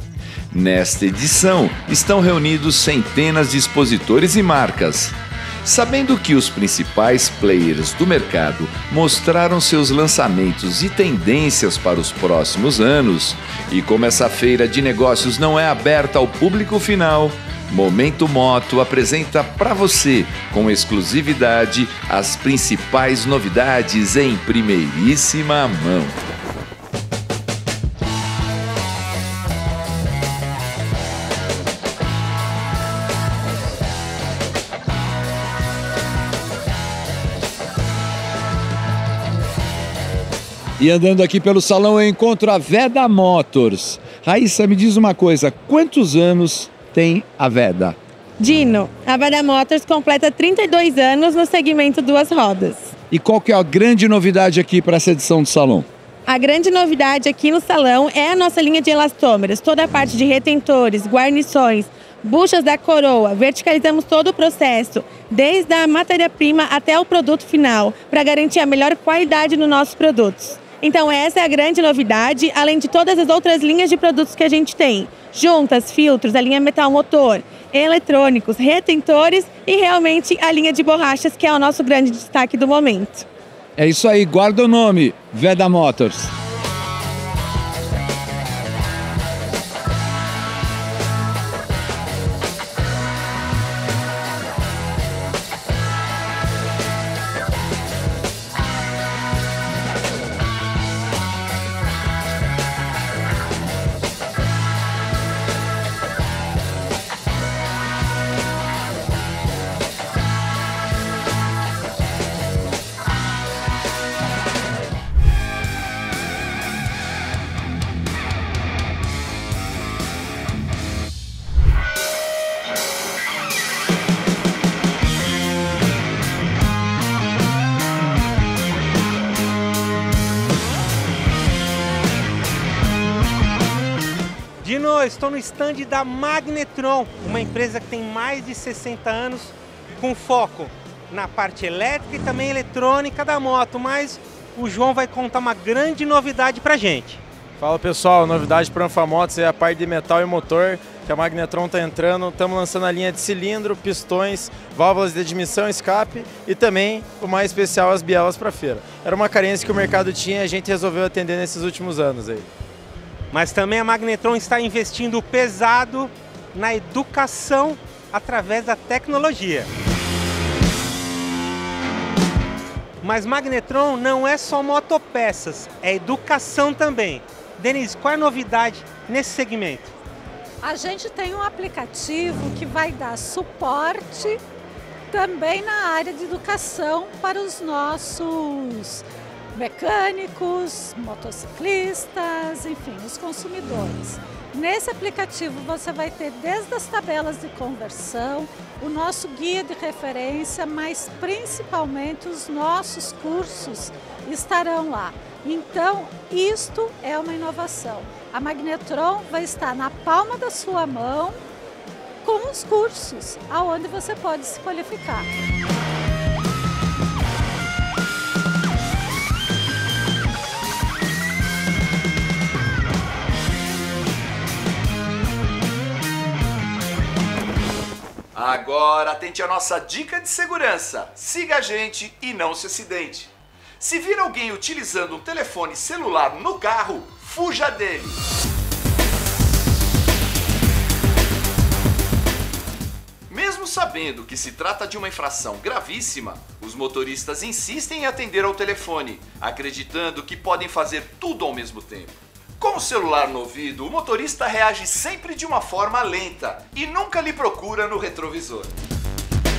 Nesta edição estão reunidos centenas de expositores e marcas Sabendo que os principais players do mercado mostraram seus lançamentos e tendências para os próximos anos, e como essa feira de negócios não é aberta ao público final, Momento Moto apresenta para você, com exclusividade, as principais novidades em primeiríssima mão. E andando aqui pelo salão eu encontro a Veda Motors. Raíssa, me diz uma coisa, quantos anos tem a Veda? Dino, a Veda Motors completa 32 anos no segmento duas rodas. E qual que é a grande novidade aqui para essa edição do salão? A grande novidade aqui no salão é a nossa linha de elastômeros, toda a parte de retentores, guarnições, buchas da coroa. Verticalizamos todo o processo, desde a matéria-prima até o produto final, para garantir a melhor qualidade nos nossos produtos. Então essa é a grande novidade, além de todas as outras linhas de produtos que a gente tem. Juntas, filtros, a linha metal motor, eletrônicos, retentores e realmente a linha de borrachas, que é o nosso grande destaque do momento. É isso aí, guarda o nome, Veda Motors. Stand da Magnetron, uma empresa que tem mais de 60 anos com foco na parte elétrica e também eletrônica da moto, mas o João vai contar uma grande novidade pra gente. Fala pessoal, novidade para Anfamotos é a parte de metal e motor que a Magnetron está entrando. Estamos lançando a linha de cilindro, pistões, válvulas de admissão, escape e também o mais especial, as bielas para feira. Era uma carência que o mercado tinha e a gente resolveu atender nesses últimos anos aí. Mas também a Magnetron está investindo pesado na educação através da tecnologia. Mas Magnetron não é só motopeças, é educação também. Denise, qual é a novidade nesse segmento? A gente tem um aplicativo que vai dar suporte também na área de educação para os nossos mecânicos, motociclistas, enfim, os consumidores. Nesse aplicativo você vai ter desde as tabelas de conversão, o nosso guia de referência, mas principalmente os nossos cursos estarão lá. Então, isto é uma inovação. A Magnetron vai estar na palma da sua mão com os cursos, aonde você pode se qualificar. Agora atente a nossa dica de segurança. Siga a gente e não se acidente. Se vir alguém utilizando um telefone celular no carro, fuja dele. Mesmo sabendo que se trata de uma infração gravíssima, os motoristas insistem em atender ao telefone, acreditando que podem fazer tudo ao mesmo tempo. Com o celular no ouvido, o motorista reage sempre de uma forma lenta e nunca lhe procura no retrovisor.